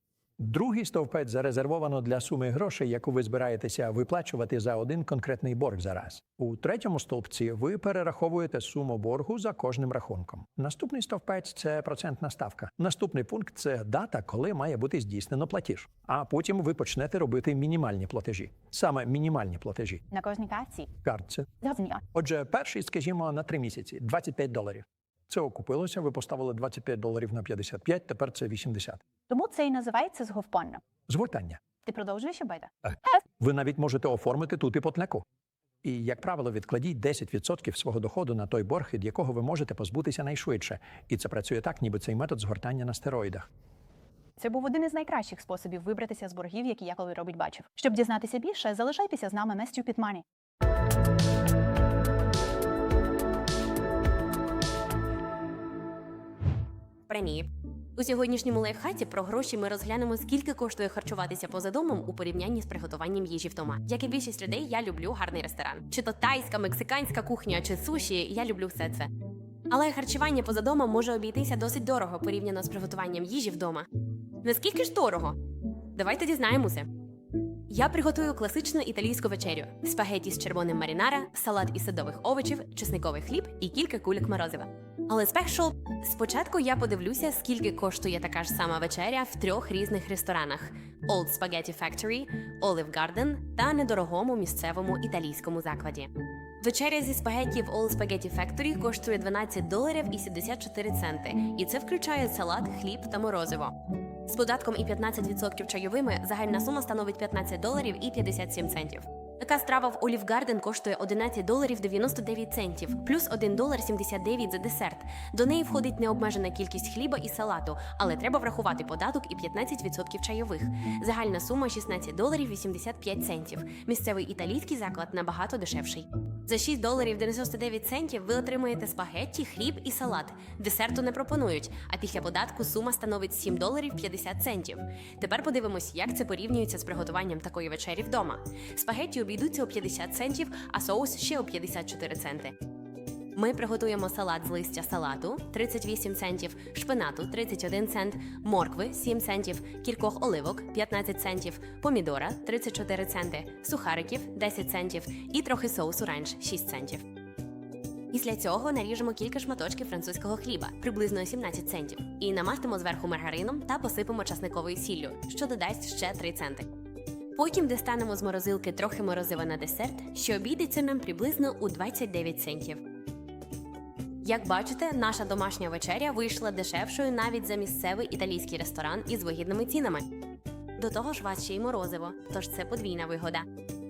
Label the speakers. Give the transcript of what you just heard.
Speaker 1: Другий стовпець зарезервовано для суми грошей, яку ви збираєтеся виплачувати за один конкретний борг за раз. У третьому стовпці ви перераховуєте суму боргу за кожним рахунком. Наступний стовпець це процентна ставка. Наступний пункт це дата, коли має бути здійснено платіж. А потім ви почнете робити мінімальні платежі. Саме мінімальні платежі.
Speaker 2: На кожній картці.
Speaker 1: Картці. Отже, перший, скажімо, на три місяці 25 доларів. Це окупилося. Ви поставили 25 доларів на 55, тепер це 80.
Speaker 2: Тому це і називається зговпонно.
Speaker 1: Згортання.
Speaker 2: Ти продовжуєш обида?
Speaker 1: Ви навіть можете оформити тут іпотеку. І, як правило, відкладіть 10% свого доходу на той борг, від якого ви можете позбутися найшвидше. І це працює так, ніби цей метод згортання на стероїдах.
Speaker 2: Це був один із найкращих способів вибратися з боргів, які я коли робить бачив. Щоб дізнатися більше, залишайтеся з нами на Stupid Money.
Speaker 3: Привіт! У сьогоднішньому лайфхаті про гроші ми розглянемо, скільки коштує харчуватися поза домом у порівнянні з приготуванням їжі вдома. Як і більшість людей, я люблю гарний ресторан. Чи то тайська, мексиканська кухня, чи суші, я люблю все це. Але харчування поза домом може обійтися досить дорого порівняно з приготуванням їжі вдома. Наскільки ж дорого? Давайте дізнаємося. Я приготую класичну італійську вечерю: спагеті з червоним марінара, салат із садових овочів, чесниковий хліб і кілька кульок морозива. Але спешл спочатку я подивлюся, скільки коштує така ж сама вечеря в трьох різних ресторанах: Old Spaghetti Factory, Olive Garden та недорогому місцевому італійському закладі. Вечеря зі спагетті в All Spaghetti Factory коштує 12 доларів і 74 центи, і це включає салат, хліб та морозиво. З податком і 15% чайовими загальна сума становить 15 доларів і 57 центів. Така страва в Olive Garden коштує 11 доларів 99 центів, плюс 1 долар 79 за десерт. До неї входить необмежена кількість хліба і салату, але треба врахувати податок і 15% чайових. Загальна сума 16 доларів 85 центів. Місцевий італійський заклад набагато дешевший. За 6 доларів 99 центів ви отримаєте спагетті, хліб і салат. Десерту не пропонують, а після податку сума становить 7 доларів 50 центів. Тепер подивимось, як це порівнюється з приготуванням такої вечері вдома. Спагетті обійдуться у 50 центів, а соус ще у 54 центи. Ми приготуємо салат з листя салату 38 центів, шпинату 31 цент, моркви 7 центів, кількох оливок 15 центів, помідора 34 центи, сухариків 10 центів і трохи соусу ранч 6 центів. Після цього наріжемо кілька шматочків французького хліба, приблизно 17 центів, і намастимо зверху маргарином та посипемо часниковою сіллю, що додасть ще 3 центи. Потім дістанемо з морозилки трохи морозива на десерт, що обійдеться нам приблизно у 29 центів. Як бачите, наша домашня вечеря вийшла дешевшою навіть за місцевий італійський ресторан із вигідними цінами. До того ж, вас ще й морозиво, тож це подвійна вигода.